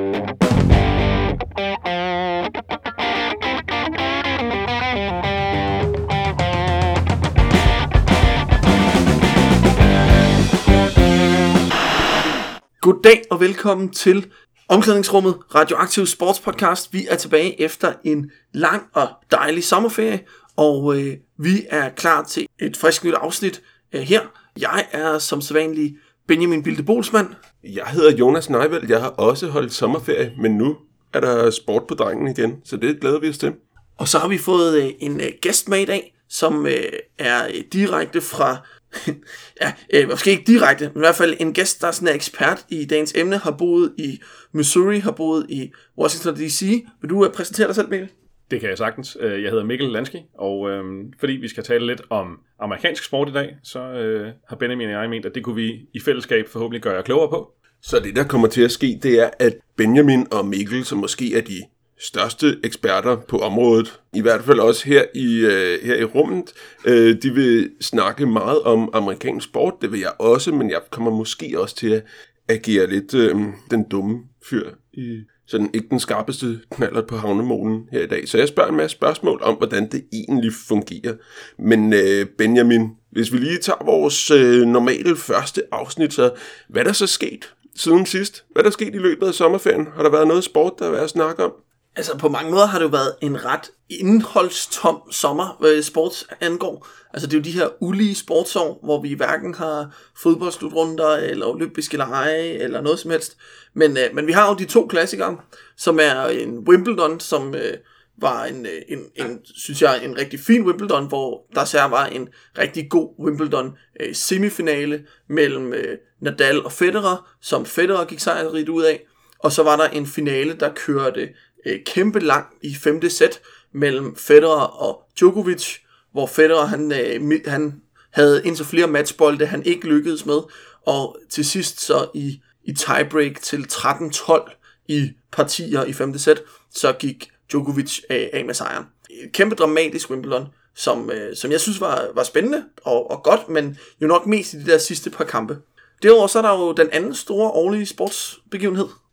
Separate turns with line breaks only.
Velkommen til Omklædningsrummet Radioaktiv Sportspodcast. Vi er tilbage efter en lang og dejlig sommerferie, og øh, vi er klar til et frisk nyt afsnit øh, her. Jeg er som sædvanlig Benjamin Bilde Bolsmann.
Jeg hedder Jonas Neiveld. Jeg har også holdt sommerferie, men nu er der sport på drengen igen, så det glæder vi os til.
Og så har vi fået øh, en øh, gæst med i dag, som øh, er øh, direkte fra ja, øh, måske ikke direkte, men i hvert fald en gæst, der er sådan en ekspert i dagens emne, har boet i Missouri, har boet i Washington D.C. Vil du uh, præsentere dig selv, Mikkel?
Det kan jeg sagtens. Øh, Jeg hedder Mikkel Lansky, og øh, fordi vi skal tale lidt om amerikansk sport i dag, så øh, har Benjamin og jeg ment, at det kunne vi i fællesskab forhåbentlig gøre jer klogere på.
Så det, der kommer til at ske, det er, at Benjamin og Mikkel, som måske er de største eksperter på området, i hvert fald også her i, øh, her i rummet, øh, de vil snakke meget om amerikansk sport. Det vil jeg også, men jeg kommer måske også til at agere lidt øh, den dumme fyr i sådan ikke den skarpeste knaller på havnemålen her i dag. Så jeg spørger en masse spørgsmål om, hvordan det egentlig fungerer. Men øh, Benjamin, hvis vi lige tager vores øh, normale første afsnit, så hvad er der så sket siden sidst? Hvad er der sket i løbet af sommerferien? Har der været noget sport, der er værd at snakke om?
Altså på mange måder har det jo været en ret indholdstom sommer, hvad sports angår. Altså det er jo de her ulige sportsår, hvor vi hverken har fodboldslutrunder, eller olympiske lege eller noget som helst. Men, øh, men vi har jo de to klassikere, som er en Wimbledon, som øh, var en, øh, en, en, synes jeg, en rigtig fin Wimbledon, hvor der særligt var en rigtig god Wimbledon øh, semifinale mellem øh, Nadal og Federer, som Federer gik sejrigt ud af. Og så var der en finale, der kørte øh, kæmpe lang i femte sæt mellem Federer og Djokovic, hvor Federer han, øh, han havde indtil flere matchbolde, han ikke lykkedes med, og til sidst så i, i tiebreak til 13-12 i partier i femte sæt, så gik Djokovic af, af med sejren. Et kæmpe dramatisk Wimbledon, som, øh, som jeg synes var, var spændende og, og godt, men jo nok mest i de der sidste par kampe. Derudover så er der jo den anden store årlige sportsbegivenhed,